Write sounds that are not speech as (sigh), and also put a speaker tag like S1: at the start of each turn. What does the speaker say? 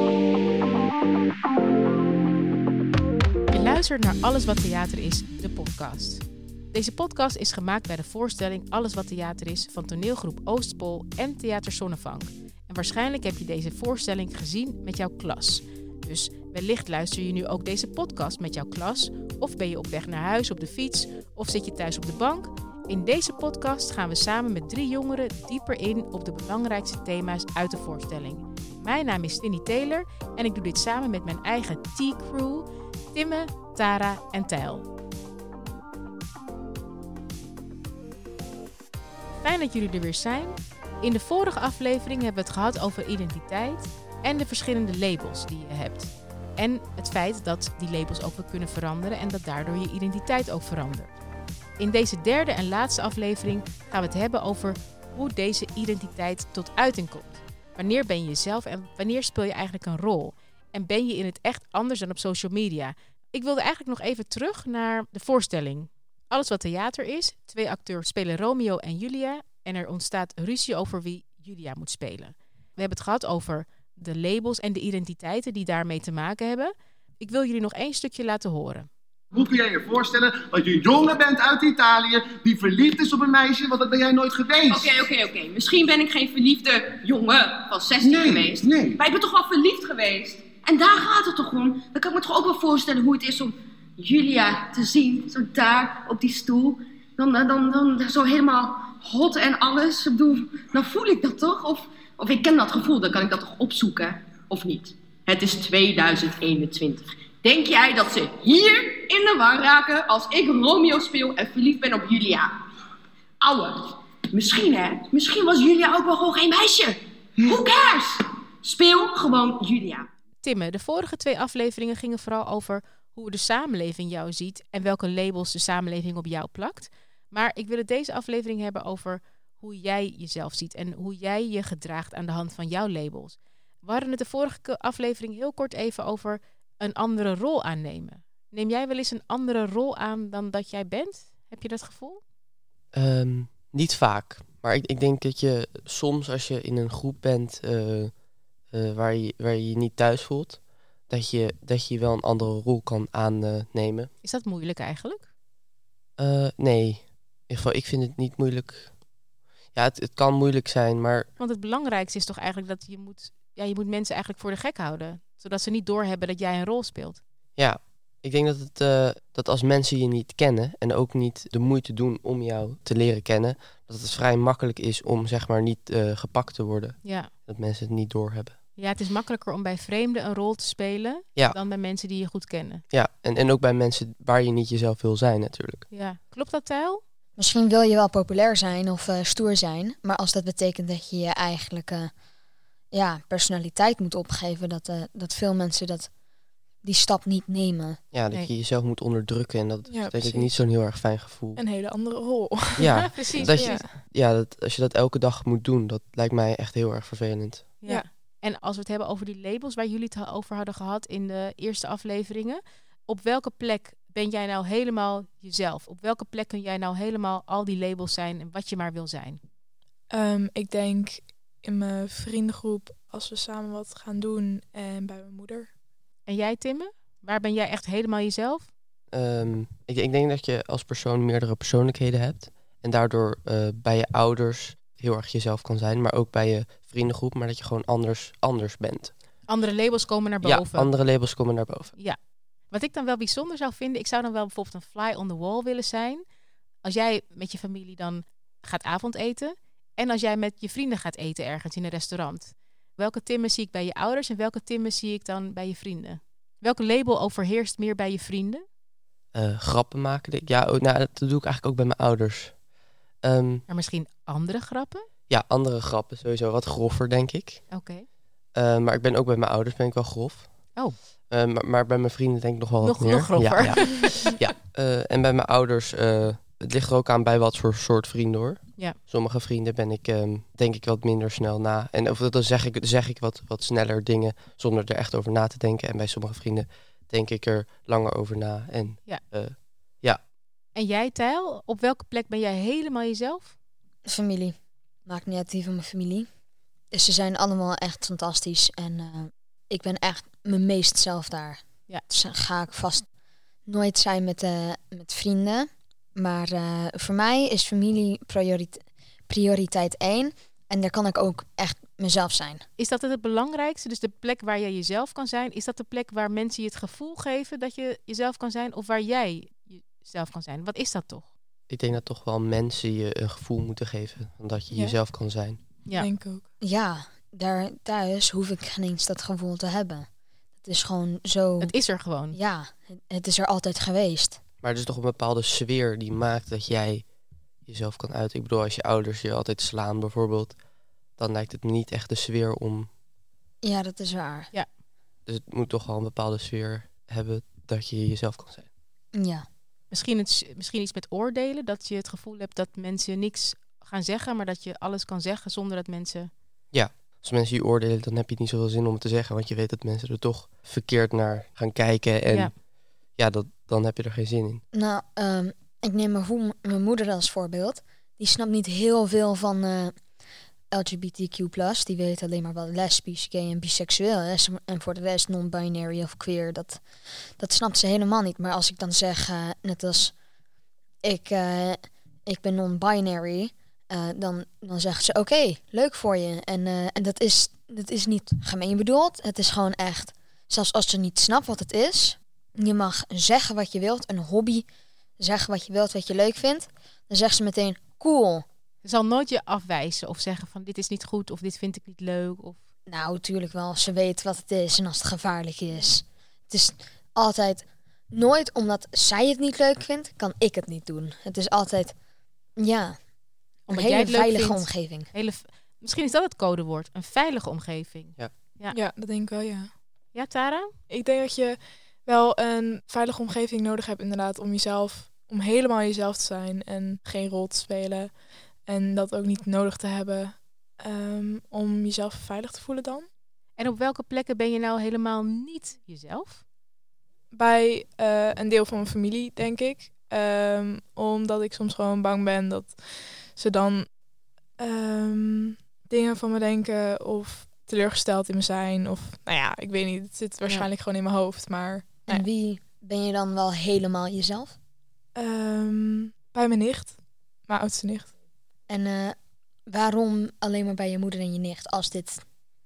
S1: Je luistert naar Alles wat theater is, de podcast. Deze podcast is gemaakt bij de voorstelling Alles wat theater is van toneelgroep Oostpol en Theater Zonnevang. En waarschijnlijk heb je deze voorstelling gezien met jouw klas. Dus wellicht luister je nu ook deze podcast met jouw klas, of ben je op weg naar huis op de fiets, of zit je thuis op de bank. In deze podcast gaan we samen met drie jongeren dieper in op de belangrijkste thema's uit de voorstelling. Mijn naam is Tinny Taylor en ik doe dit samen met mijn eigen T-crew, Timme, Tara en Tijl. Fijn dat jullie er weer zijn. In de vorige aflevering hebben we het gehad over identiteit en de verschillende labels die je hebt. En het feit dat die labels ook weer kunnen veranderen en dat daardoor je identiteit ook verandert. In deze derde en laatste aflevering gaan we het hebben over hoe deze identiteit tot uiting komt. Wanneer ben je jezelf en wanneer speel je eigenlijk een rol? En ben je in het echt anders dan op social media? Ik wilde eigenlijk nog even terug naar de voorstelling. Alles wat theater is. Twee acteurs spelen Romeo en Julia. En er ontstaat ruzie over wie Julia moet spelen. We hebben het gehad over de labels en de identiteiten die daarmee te maken hebben. Ik wil jullie nog één stukje laten horen.
S2: Hoe kun jij je voorstellen dat je een jongen bent uit Italië die verliefd is op een meisje, want dat ben jij nooit geweest?
S3: Oké, oké, oké. Misschien ben ik geen verliefde jongen van 16
S2: Nee,
S3: geweest.
S2: nee.
S3: Maar ik ben toch wel verliefd geweest. En daar gaat het toch om. Dan kan ik me toch ook wel voorstellen hoe het is om Julia te zien. Zo daar op die stoel. Dan, dan, dan, dan zo helemaal hot en alles. Ik bedoel, dan voel ik dat toch? Of, of ik ken dat gevoel, dan kan ik dat toch opzoeken? Of niet? Het is 2021. Denk jij dat ze hier in de war raken als ik Romeo speel en verliefd ben op Julia? Ouwe, misschien hè, misschien was Julia ook wel gewoon geen meisje. Who cares? Speel gewoon Julia.
S1: Timme, de vorige twee afleveringen gingen vooral over hoe de samenleving jou ziet en welke labels de samenleving op jou plakt. Maar ik wil het deze aflevering hebben over hoe jij jezelf ziet en hoe jij je gedraagt aan de hand van jouw labels. We hadden het de vorige aflevering heel kort even over een andere rol aannemen. Neem jij wel eens een andere rol aan dan dat jij bent? Heb je dat gevoel?
S4: Ehm, niet vaak. Maar ik, ik denk dat je soms als je in een groep bent eh, eh, waar, je, waar je je niet thuis voelt, dat je, dat je wel een andere rol kan aannemen.
S1: Is dat moeilijk eigenlijk?
S4: Eh, nee, in ieder geval, ik vind het niet moeilijk. Ja, het, het kan moeilijk zijn, maar
S1: Want het belangrijkste is toch eigenlijk dat je moet, ja, je moet mensen eigenlijk voor de gek houden. Zodat ze niet doorhebben dat jij een rol speelt.
S4: ja, ik denk dat, het, eh, dat als mensen je niet kennen en ook niet de moeite doen om jou te leren kennen, dat het vrij makkelijk is om zeg maar niet eh, gepakt te worden.
S1: Ja.
S4: Dat mensen het niet doorhebben.
S1: ja, het is makkelijker om bij vreemden een rol te spelen
S4: Ja.
S1: dan bij mensen die je goed kennen.
S4: Ja, en, en ook bij mensen waar je niet jezelf wil zijn natuurlijk.
S1: Ja, klopt dat, Tijl?
S5: Misschien wil je wel populair zijn of eh, stoer zijn, maar als dat betekent dat je je eigenlijke ja, personaliteit moet opgeven, dat, eh, dat veel mensen dat, die stap niet nemen.
S4: Ja, dat
S1: Nee.
S4: je jezelf moet onderdrukken en dat is
S6: Ja,
S4: denk ik niet zo'n heel erg fijn gevoel.
S6: Een hele andere rol.
S4: Ja, (laughs)
S1: precies.
S4: dat
S1: ja.
S4: je, ja dat, als je dat elke dag moet doen, dat lijkt mij echt heel erg vervelend.
S1: Ja.
S6: Ja.
S1: En als we het hebben over die labels waar jullie het over hadden gehad in de eerste afleveringen. Op welke plek ben jij nou helemaal jezelf? Op welke plek kun jij nou helemaal al die labels zijn en wat je maar wil zijn?
S6: Ehm, ik denk in mijn vriendengroep als we samen wat gaan doen en bij mijn moeder.
S1: En jij, Timme? Waar ben jij echt helemaal jezelf?
S4: Ehm, ik, ik denk dat je als persoon meerdere persoonlijkheden hebt. En daardoor eh, bij je ouders heel erg jezelf kan zijn, maar ook bij je vriendengroep, maar dat je gewoon anders, anders bent.
S1: Andere labels komen naar boven.
S4: Ja, andere labels komen naar boven.
S1: Ja. Wat ik dan wel bijzonder zou vinden, ik zou dan wel bijvoorbeeld een fly on the wall willen zijn. Als jij met je familie dan gaat avondeten en als jij met je vrienden gaat eten ergens in een restaurant. Welke timmen zie ik bij je ouders en welke timmen zie ik dan bij je vrienden? Welke label overheerst meer bij je vrienden?
S4: Eh, grappen maken. denk ik. Ja, ook, nou, dat doe ik eigenlijk ook bij mijn ouders. Ehm,
S1: Maar misschien andere grappen?
S4: ja, andere grappen sowieso wat groffer, denk ik.
S1: Oké.
S4: Eh, maar ik ben ook bij mijn ouders ben ik wel grof.
S1: Oh.
S4: Eh, maar, maar bij mijn vrienden denk ik nog wel wat
S1: Nog-
S4: meer.
S1: nog groffer.
S4: Ja, ja. ja. en bij mijn ouders, het ligt er ook aan bij wat voor soort vrienden hoor.
S1: Ja.
S4: Sommige vrienden ben ik ehm, denk ik wat minder snel na. En of dan zeg ik, zeg ik wat, wat sneller dingen zonder er echt over na te denken. En bij sommige vrienden denk ik er langer over na. En
S1: Ja.
S4: eh,
S1: En jij, Tijl, op welke plek ben jij helemaal jezelf?
S5: Familie. Maakt niet uit wie van mijn familie. Dus ze zijn allemaal echt fantastisch. En eh, ik ben echt mijn meest zelf daar.
S1: Ja.
S5: Dus dan ga ik vast nooit zijn met, eh, met vrienden. Maar eh, voor mij is familie priorit prioriteit één. En daar kan ik ook echt mezelf zijn.
S1: Is dat het belangrijkste? Dus de plek waar jij jezelf kan zijn, is dat de plek waar mensen je het gevoel geven dat je jezelf kan zijn? Of waar jij jezelf kan zijn? Wat is dat toch?
S4: ik denk dat toch wel mensen je een gevoel moeten geven. Dat je
S6: Ja.
S4: jezelf kan zijn.
S1: Ja.
S6: Denk ook.
S5: Ja, daar thuis hoef ik geen eens dat gevoel te hebben. Het is gewoon zo...
S1: Het is er gewoon.
S5: Ja, het is er altijd geweest.
S4: Maar het is toch een bepaalde sfeer die maakt dat jij jezelf kan uiten. Ik bedoel, als je ouders je altijd slaan bijvoorbeeld, dan lijkt het me niet echt de sfeer om.
S5: Ja, dat is waar.
S4: Dus het moet toch wel een bepaalde sfeer hebben dat je jezelf kan zijn.
S5: Ja.
S1: Misschien, het, misschien iets met oordelen, dat je het gevoel hebt dat mensen niks gaan zeggen, maar dat je alles kan zeggen zonder dat mensen.
S4: Als mensen je oordelen, dan heb je niet zoveel zin om het te zeggen, want je weet dat mensen er toch verkeerd naar gaan kijken. En
S1: Ja.
S4: Ja, dat, dan heb je er geen zin in.
S5: Nou, ehm, ik neem mijn, moeder als voorbeeld. Die snapt niet heel veel van eh, LGBTQ+. Die weet alleen maar wat lesbisch, gay en biseksueel is. En voor de rest non-binary of queer. Dat, dat snapt ze helemaal niet. Maar als ik dan zeg, eh, net als ik, eh, ik ben non-binary... dan, dan zegt ze, oké, leuk voor je. En, en dat, is, dat is niet gemeen bedoeld. Het is gewoon echt... Zelfs als ze niet snapt wat het is... Je mag zeggen wat je wilt. Een hobby zeggen wat je wilt, wat je leuk vindt. Dan zegt ze meteen, cool.
S1: Ze zal nooit je afwijzen of zeggen van dit is niet goed of dit vind ik niet leuk. Of...
S5: Nou, natuurlijk wel, als ze weet wat het is en als het gevaarlijk is. Het is altijd nooit omdat zij het niet leuk vindt, kan ik het niet doen. Het is altijd, ja, een
S1: Omdat
S5: hele
S1: het leuk
S5: veilige
S1: vindt.
S5: omgeving.
S1: Hele, misschien is dat het codewoord, een veilige omgeving. Ja.
S6: Ja, dat denk ik wel, ja.
S1: Ja, Tara?
S6: Ik denk dat je wel een veilige omgeving nodig hebt inderdaad om jezelf, om helemaal jezelf te zijn en geen rol te spelen. En dat ook niet nodig te hebben ehm, om jezelf veilig te voelen dan.
S1: En op welke plekken ben je nou helemaal niet jezelf?
S6: Bij eh, een deel van mijn familie, denk ik. Ehm, omdat ik soms gewoon bang ben dat ze dan ehm, dingen van me denken of teleurgesteld in me zijn. Of nou ja, ik weet niet. Het zit waarschijnlijk gewoon in mijn hoofd. Maar
S5: En wie ben je dan wel helemaal jezelf?
S6: ehm, bij mijn nicht, mijn oudste nicht.
S5: En eh, waarom alleen maar bij je moeder en je nicht als, dit,